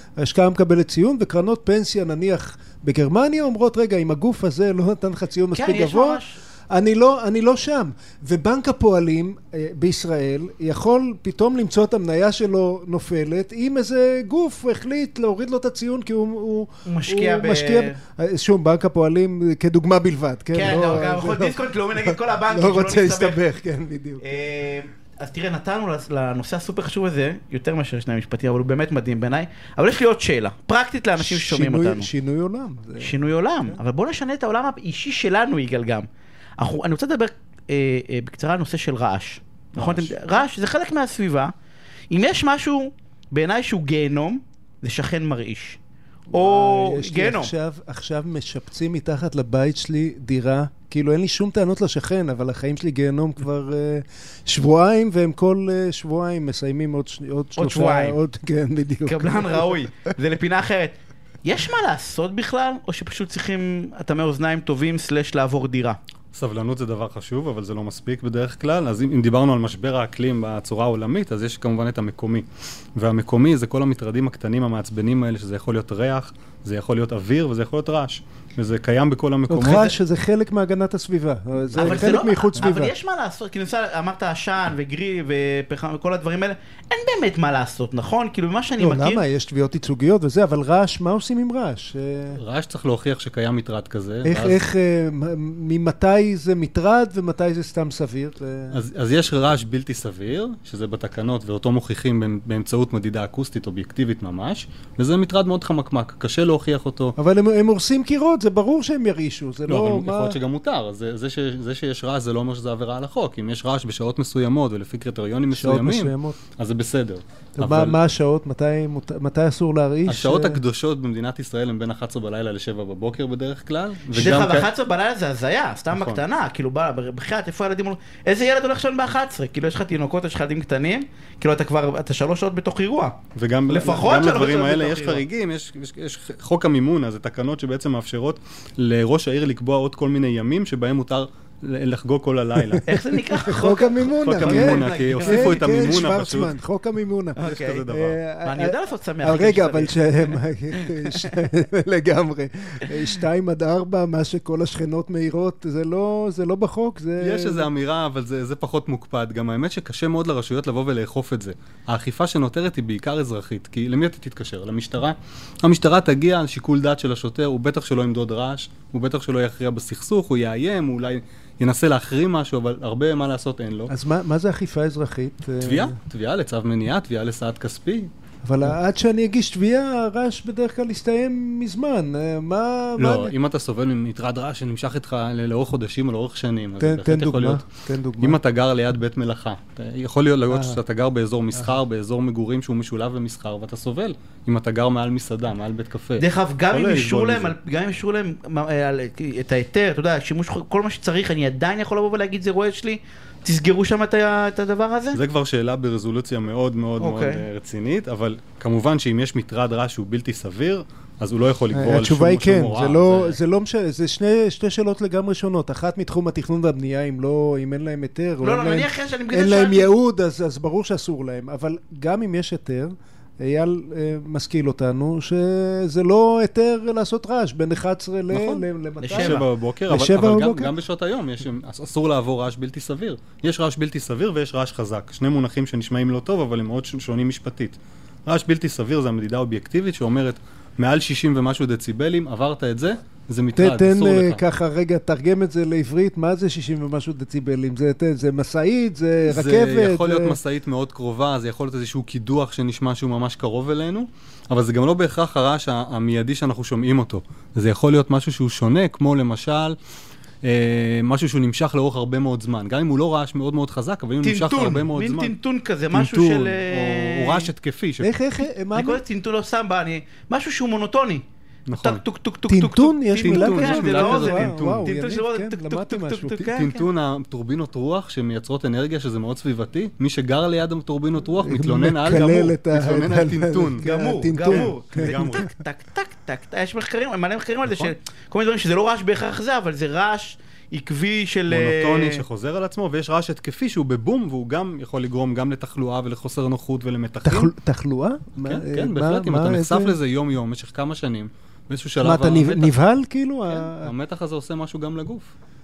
ההשקעה מקבלת ציון, וקרנות פנסיה נניח בגרמניה אומרות, רגע, אם הגוף הזה לא נתן לך ציון כן, מספיק יש גבוה, ממש. אני לא, אני לא שם. ובנק הפועלים אה, בישראל יכול פתאום למצוא את המניה שלו נופלת, אם איזה גוף החליט להוריד לו את הציון כי הוא... הוא הוא משקיע הוא ב- משקיע... אה, שוב, בנק הפועלים אה, כדוגמה בלבד, כן? כן, לא, גם- אה, גם זה יכול לא- דיסקונט לאומי נגד כל הבנקים, לא שלא רוצה נסתבך. להסתבך, כן, בדיוק. אה, אז תראה, נתנו לס- לנושא הסופר חשוב הזה, יותר מאשר שני המשפטים, אבל הוא באמת מדהים בעיניי. אבל יש לי עוד שאלה, פרקטית לאנשים ששומעים שינוי- כן. אותנו. שינוי עולם. זה- שינוי עולם, אבל בואו נשנה את העולם האישי שלנו, יגאל, גם. אנחנו- אני רוצה לדבר אה, אה, בקצרה על נושא של רעש. נכון? רעש. אתם- רעש זה חלק מהסביבה. אם יש משהו, בעיניי שהוא גיהנום, זה שכן מרעיש. או וואי, אה, יש לי גיהנום. עכשיו, עכשיו משפצים מתחת לבית שלי דירה, כאילו אין לי שום טענות לשכן, אבל החיים שלי גיהנום כבר uh, שבועיים, והם כל uh, שבועיים מסיימים עוד, שני, עוד שלושה... שבועיים. עוד, כן, בדיוק. קבלן ראוי, זה לפינה אחרת. יש מה לעשות בכלל, או שפשוט צריכים אטמי אוזניים טובים סלש לעבור דירה? סבלנות זה דבר חשוב, אבל זה לא מספיק בדרך כלל. אז אם, אם דיברנו על משבר האקלים בצורה העולמית, אז יש כמובן את המקומי. והמקומי זה כל המטרדים הקטנים המעצבנים האלה, שזה יכול להיות ריח, זה יכול להיות אוויר וזה יכול להיות רעש. וזה קיים בכל המקומות. אותך שזה חלק מהגנת הסביבה, אה, זה אבל חלק לא- מאיכות סביבה. אבל יש מה לעשות, כאילו למשל, אמרת עשן וגרי ופחם וכל הדברים האלה, אין באמת מה לעשות, נכון? כאילו, ממה שאני לא, מכיר, למה? יש תביעות ייצוגיות וזה, אבל רעש, מה עושים עם רעש? אה, רעש צריך להוכיח שקיים מטרד כזה. איך, ואז- איך, אה, מ- ממתי זה מטרד ומתי זה סתם סביר? אה, אז, אז יש רעש בלתי סביר, שזה בתקנות, ואותו מוכיחים באמ- באמצעות מדידה אקוסטית אובייקטיבית ממש, וזה מטרד מאוד חמקמק, קשה להוכיח אותו. אבל הם, הם הורסים קירות, זה ברור שהם ירעישו, זה לא, לא... אבל יכול מה- להיות שגם מותר. זה, זה, ש, זה שיש רעש זה לא אומר שזה עבירה על החוק. אם יש רעש בשעות מסוימות ולפי קריטריונים שעות מסוימים, מסוימות. אז זה בסדר. אבל... מה, מה השעות? מתי, מות- מתי אסור להרעיש? השעות אה, הקדושות במדינת ישראל הן בין 11 בלילה ל-7 בבוקר בדרך כלל. שדרך וגם אגב, כ- 11 בלילה זה הזיה, סתם נכון. בקטנה, כאילו, בא, בחייאת, איפה הילדים, הולכים? איזה ילד הולך לישון ב-11? כאילו, יש לך תינוקות, יש לך ילדים קטנים, כאילו, אתה כבר, אתה שלוש שעות בתוך אירוע. וגם לפחות גם שלא לדברים מצלמים האלה את יש הבחירות. חריגים, יש, יש, יש חוק המימון, אז זה תקנות שבעצם מאפשרות לראש העיר לקבוע עוד כל מיני ימים שבהם מותר ל- לחגוג כל הלילה. איך זה נקרא? חוק המימונה, חוק כן. המימונה, כי כן, הוסיפו את כן, כן, המימונה פשוט. שוורצמן, חוק המימונה. אוקיי. יש כזה דבר. אה, אני יודע לעשות שמח. אבל כאילו רגע, שצריך. אבל ש... ש- לגמרי. אה, שתיים עד ארבע, מה שכל השכנות מעירות, זה לא, זה לא בחוק, זה... יש איזו אמירה, אבל זה, זה פחות מוקפד. גם האמת שקשה מאוד לרשויות לבוא ולאכוף את זה. האכיפה שנותרת היא בעיקר אזרחית, כי למי אתה תתקשר? למשטרה? המשטרה תגיע על שיקול דעת של השוטר, הוא בטח שלא ימדוד רעש, הוא בטח שלא יכריע בסכסוך, הוא יאיים, הוא אולי ינסה להחרים משהו, אבל הרבה מה לעשות אין לו. אז מה, מה זה אכיפה אזרחית? אה, תביעה, תביעה לצו מניעה, תביעה לסעד כספי. אבל כן. עד שאני אגיש תביעה, הרעש בדרך כלל יסתיים מזמן. אה, מה... לא, מה... אם אתה סובל ממטרד רעש שנמשך איתך ל- לאורך חודשים או לאורך שנים, אז זה תן, בהחלט תן יכול דוגמה, להיות. תן דוגמה. אם אתה גר ליד בית מלאכה, אתה- יכול להיות אה. להיות שאתה גר באזור מסחר, באזור מגורים שהוא משולב במסחר, ואתה סובל. אם אתה גר מעל מסעדה, מעל בית קפה. דרך אגב, גם לא אם לסבול אישרו מזה. להם, על- גם אם אישרו להם מה, אה, על- את ההיתר, אתה יודע, שימוש, חורג, כל מה שצריך, אני עדיין יכול לבוא ולהגיד, זה רואה שלי, תסגרו שם את ה- את הדבר הזה? זה כבר שאלה ברזולוציה מאוד מאוד מאוד אוקיי. אה, רצינית, אבל כמובן שאם יש מטרד רעש שהוא בלתי סביר, אז הוא לא יכול לגבור על שום התשובה היא שום כן, הוראה. זה לא, זה לא משנה, זה שני, שתי שאלות לגמרי שונות, אחת מתחום התכנון והבנייה, אם לא, אם אין להם היתר, או לא, אין לא, להם, נניח שאני בגלל אין שאלתי- להם ייעוד, אז, אז ברור שאסור להם, אבל גם אם יש היתר, אייל אה, משכיל אותנו, שזה לא היתר לעשות רעש, בין 11 ל... נכון. ל- ל- לשבע. שבע בבוקר, אבל, לשבע אבל גם, בבוקר? גם בשעות היום יש, אס- אסור לעבור רעש בלתי סביר. יש רעש בלתי סביר ויש רעש חזק. שני מונחים שנשמעים לא טוב, אבל הם מאוד ש- שונים משפטית. רעש בלתי סביר זה המדידה האובייקטיבית שאומרת, מעל 60 ומשהו דציבלים, עברת את זה, זה ת- מטרד, תן אסור אה, לך. ככה רגע, תרגם את זה לעברית, מה זה 60 ומשהו דציבלים? זה, זה, זה משאית, זה רכבת? זה יכול להיות זה- משאית מאוד קרובה, זה יכול להיות איזשהו קידוח שנשמע שהוא ממש קרוב אלינו, אבל זה גם לא בהכרח הרעש ה- המיידי שאנחנו שומעים אותו. זה יכול להיות משהו שהוא שונה, כמו למשל... אה, משהו שהוא נמשך לאורך הרבה מאוד זמן. גם אם הוא לא רעש מאוד מאוד חזק, אבל אם הוא נמשך הרבה טינטון, מאוד מין זמן. טינטון כזה, משהו טינטון, של... אה, או- או רעש התקפי. ש- אה, איך, איך, מה? אני קורא לזה טינטון לא סמבה, אני... משהו שהוא מונוטוני. נכון. טק, טוק, טוק, טוק, טינטון? טוק, יש טינטון, מילה כן, כזאת? זה מילה לאוזן. כזאת, וואו, טינטון. וואו, יניב, טינטון של אוזן, כן, טוק, טוק, למדתי טוק, משהו. טוק, כן. טוק, ט- כן. טינטון הטורבינות רוח שמייצרות אנרגיה, שזה מאוד סביבתי. מי שגר ליד הטורבינות רוח מתלונן על גמור, אה, מקלל את ה- מתלונן את ה- על טינטון. כן. גמור, הטינטון. גמור. כן. זה לגמרי. טק, טק, טק, טק, טק. יש מחקרים, מלא מחקרים על זה, נכון. שכל מיני דברים שזה לא רעש בהכרח זה, אבל זה רעש עקבי של... אה, מונוטוני שחוזר על עצמו, ויש רעש התקפי שהוא בבום, והוא גם יכול לגרום גם לתחלואה ולחוסר נוחות ולמתחים. תחל- תחלואה? מה- כן, אה, כן, מה- בהחלט, אם מה- אתה נחשף איזה- לזה יום-יום, במשך כמה שנים, באיזשהו שלב... מה, אתה נב- המתח- נבהל כאילו? כן, ה- המתח הזה עושה משהו גם לגוף.